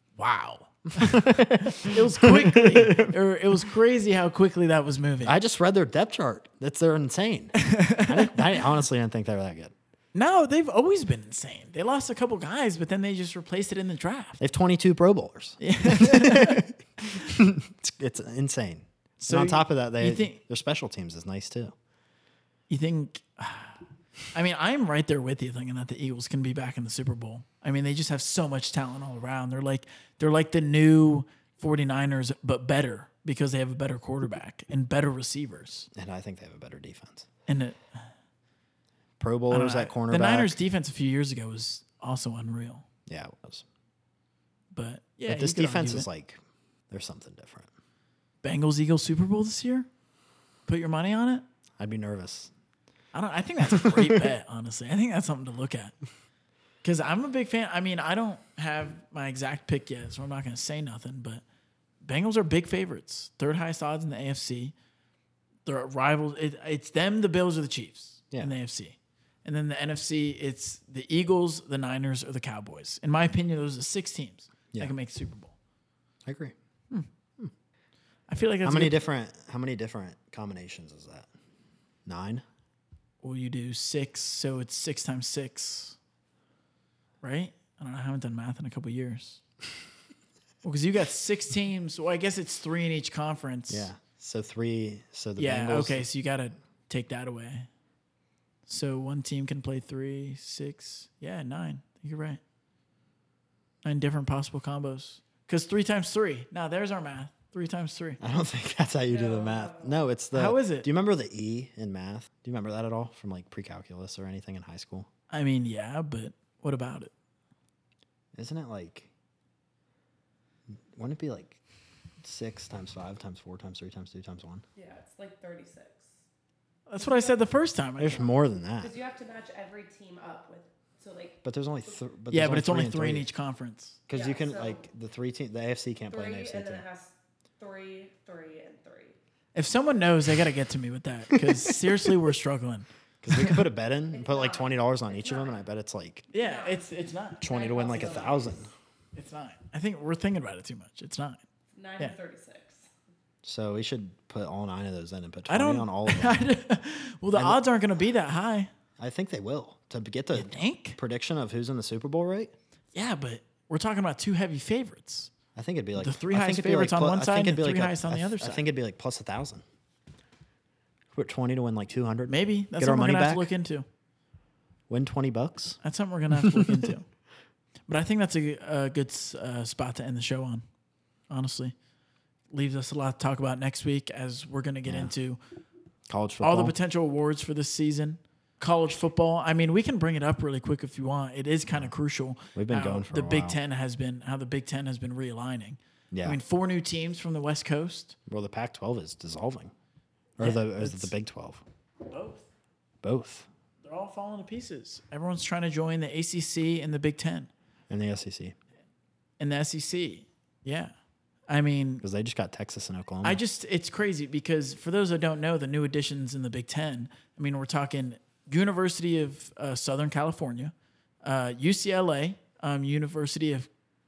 Wow. it was quickly. or it was crazy how quickly that was moving. I just read their depth chart. That's they're insane. I, didn't, I honestly didn't think they were that good. no, they've always been insane. They lost a couple guys, but then they just replaced it in the draft. They have 22 Pro Bowlers. it's, it's insane. So and on top of that, they you think- their special teams is nice too. You think? I mean, I'm right there with you, thinking that the Eagles can be back in the Super Bowl. I mean, they just have so much talent all around. They're like they're like the new 49ers, but better because they have a better quarterback and better receivers. And I think they have a better defense. And it, Pro Bowlers at cornerback. the Niners' defense a few years ago was also unreal. yeah, it was. But yeah, But this defense is like there's something different. Bengals Eagles Super Bowl this year. Put your money on it. I'd be nervous. I don't. I think that's a great bet. Honestly, I think that's something to look at. Because I'm a big fan. I mean, I don't have my exact pick yet, so I'm not going to say nothing. But Bengals are big favorites, third highest odds in the AFC. They're rivals. It, it's them, the Bills, or the Chiefs Yeah. in the AFC. And then the NFC, it's the Eagles, the Niners, or the Cowboys. In my opinion, those are six teams Yeah. that can make the Super Bowl. I agree. I feel like that's How many a good- different how many different combinations is that? Nine? well, you do six, so it's six times six, right? I don't know. I haven't done math in a couple of years. well, because you got six teams. Well, I guess it's three in each conference. Yeah. So three so the Yeah. Bengals Okay. So you got to take that away. So one team can play three, six, yeah, nine. You're right. Nine different possible combos. Because three times three. Now there's our math. Three times three. I don't think that's how you do the math. No, it's the How is it? Do you remember the E in math? Do you remember that at all from like pre calculus or anything in high school? I mean, yeah, but what about it? Isn't it like wouldn't it be like six times five times four times three times two times one? Yeah, it's like 36. That's what I said the first time. There's more than that. Because you have to match every team up with. So, like, But there's only three but yeah, there's but it's only and three in each conference. Because Yeah, you can so- like the three team the AFC can't three, play an and AFC then team. it has three, three, and three. If someone knows, they gotta get to me with that because seriously, we're struggling. Because we could put a bet in and put like not. twenty dollars on each of them, and I bet it's like Yeah, it's it's not. twenty to win like a thousand. It's not. I think we're thinking about it too much. It's not. Nine Yeah. and 36. So we should put all nine of those in and put I twenty don't. on all of them. well, the odds aren't gonna be that high. I think they will to get the Think. prediction of who's in the Super Bowl right. Yeah, but we're talking about two heavy favorites. I think it'd be like The three I think highest it'd be, like, favorites on plu- one I side and think the it'd be, three like, a- highest on I the th- other I side. think it'd be like plus a thousand. Put twenty to win like two hundred. Maybe that's Get something our we're money gonna have back? to look into. win twenty bucks. That's something we're gonna have to look into. But I think that's a, a good s- uh, spot to end the show on. Honestly, leaves us a lot to talk about next week as we're gonna get into College football. all the potential awards for this season. College football. I mean, we can bring it up really quick if you want. It is kind of crucial. We've been how going for the a Big while. Ten has been how the Big Ten has been realigning. Yeah. I mean, four new teams from the West Coast. well, the Pac twelve is dissolving, or Yeah, the or is it it's- the Big Twelve? Both. Both They're all falling to pieces. Everyone's trying to join the ACC and the Big Ten and the E SEC and the SEC. Yeah. I mean, because they just got Texas and Oklahoma. I just it's crazy because for those that don't know, the new additions in the Big Ten. I mean, we're talking University of uh, Southern California, uh, UCLA, um, University of